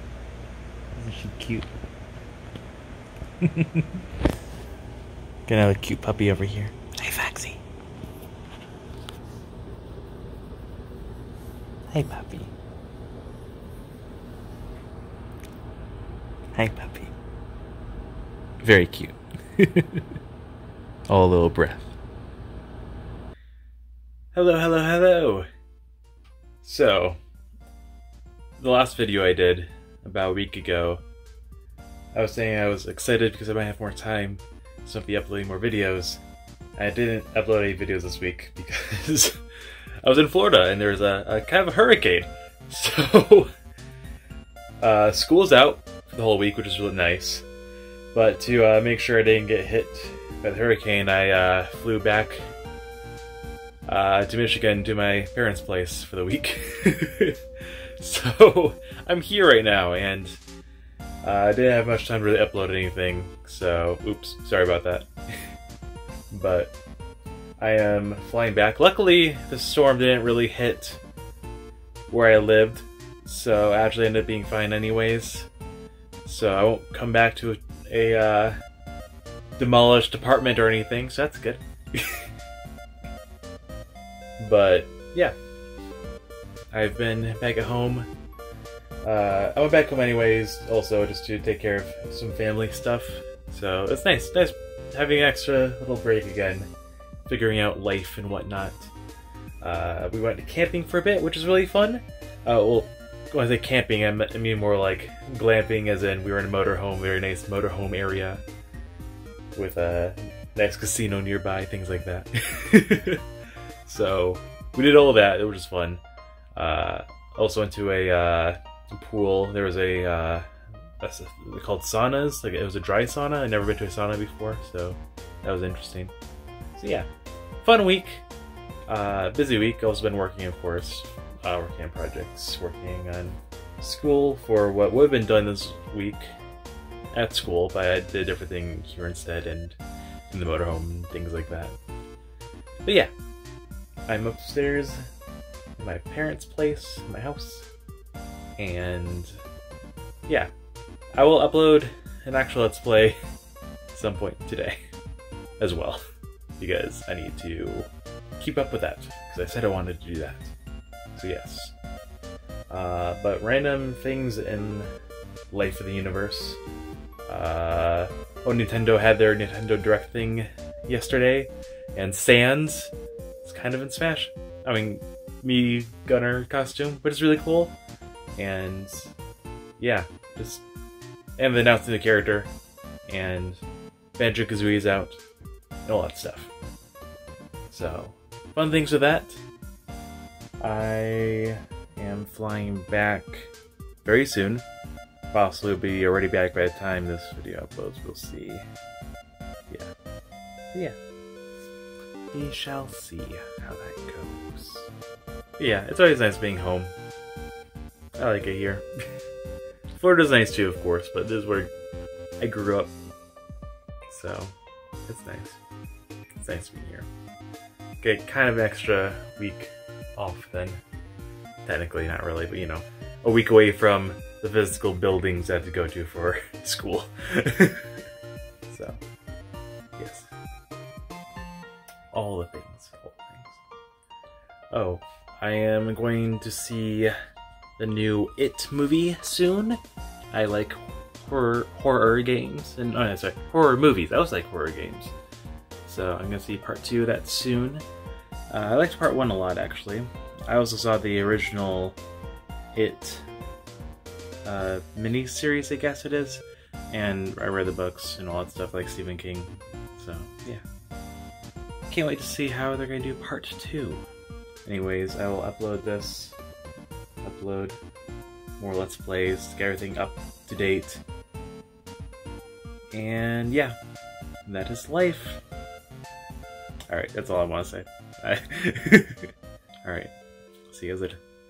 Isn't she cute? Got another cute puppy over here. Hey, Foxy. Hey, puppy. Hey, puppy. Very cute. All a little breath. Hello, hello, hello. So, the last video I did about a week ago, I was saying I was excited because I might have more time, so I'll be uploading more videos. I didn't upload any videos this week because I was in Florida and there's a, a kind of a hurricane. So, uh, school's out for the whole week, which is really nice. But to uh, make sure I didn't get hit by the hurricane, I uh, flew back uh, to Michigan to my parents' place for the week. so I'm here right now, and uh, I didn't have much time to really upload anything, so oops, sorry about that. but I am flying back. Luckily, the storm didn't really hit where I lived, so I actually ended up being fine anyways. So I won't come back to a, a uh, demolished apartment or anything, so that's good. but yeah, I've been back at home. Uh, I went back home anyways, also just to take care of some family stuff. So it's nice, nice having an extra little break again, figuring out life and whatnot. Uh, we went camping for a bit, which is really fun. Uh, well, when I say camping, I mean more like glamping, as in we were in a motorhome, very nice motorhome area with a nice casino nearby, things like that. so we did all that. It was just fun. Uh, also went to a, uh, pool. There was a, uh, that's called saunas. Like it was a dry sauna. I never been to a sauna before, so that was interesting. So yeah, fun week. Uh, busy week. Also been working, of course, uh, working on projects, working on school for what would have been done this week at school, but I did everything here instead and in the motorhome and things like that. But yeah, I'm upstairs my parents' place, my house, and yeah, I will upload an actual Let's Play some point today as well, because I need to keep up with that, because I said I wanted to do that. So yes. Uh, but random things in life of the universe. Uh, oh, Nintendo had their Nintendo Direct thing yesterday, and Sans is kind of in Smash. I mean, Mii Gunner costume, but it's really cool. And yeah, just and announcing the character, and Banjo Kazooie is out, and all that stuff. So, fun things with that. I am flying back very soon. Possibly be already back by the time this video uploads. We'll see. Yeah. Yeah. We shall see how that goes. Yeah, it's always nice being home. I like it here. Florida's nice too, of course, but this is where I grew up. So, it's nice. It's nice to be here. Get kind of extra week off then. Technically, not really, but you know, a week away from the physical buildings I have to go to for school. All the things, all the things. Oh, I am going to see the new It movie soon. I like horror horror games and oh, sorry, horror movies. I was like horror games. So I'm gonna see part two of that soon. Uh, I liked part one a lot, actually. I also saw the original It uh, mini-series, I guess it is, and I read the books and all that stuff like Stephen King. So, yeah. Can't wait to see how they're going to do part two. Anyways, I will upload this, upload more Let's Plays, get everything up to date. And yeah, that is life. Alright, that's all I want to say. Alright, see you guys later.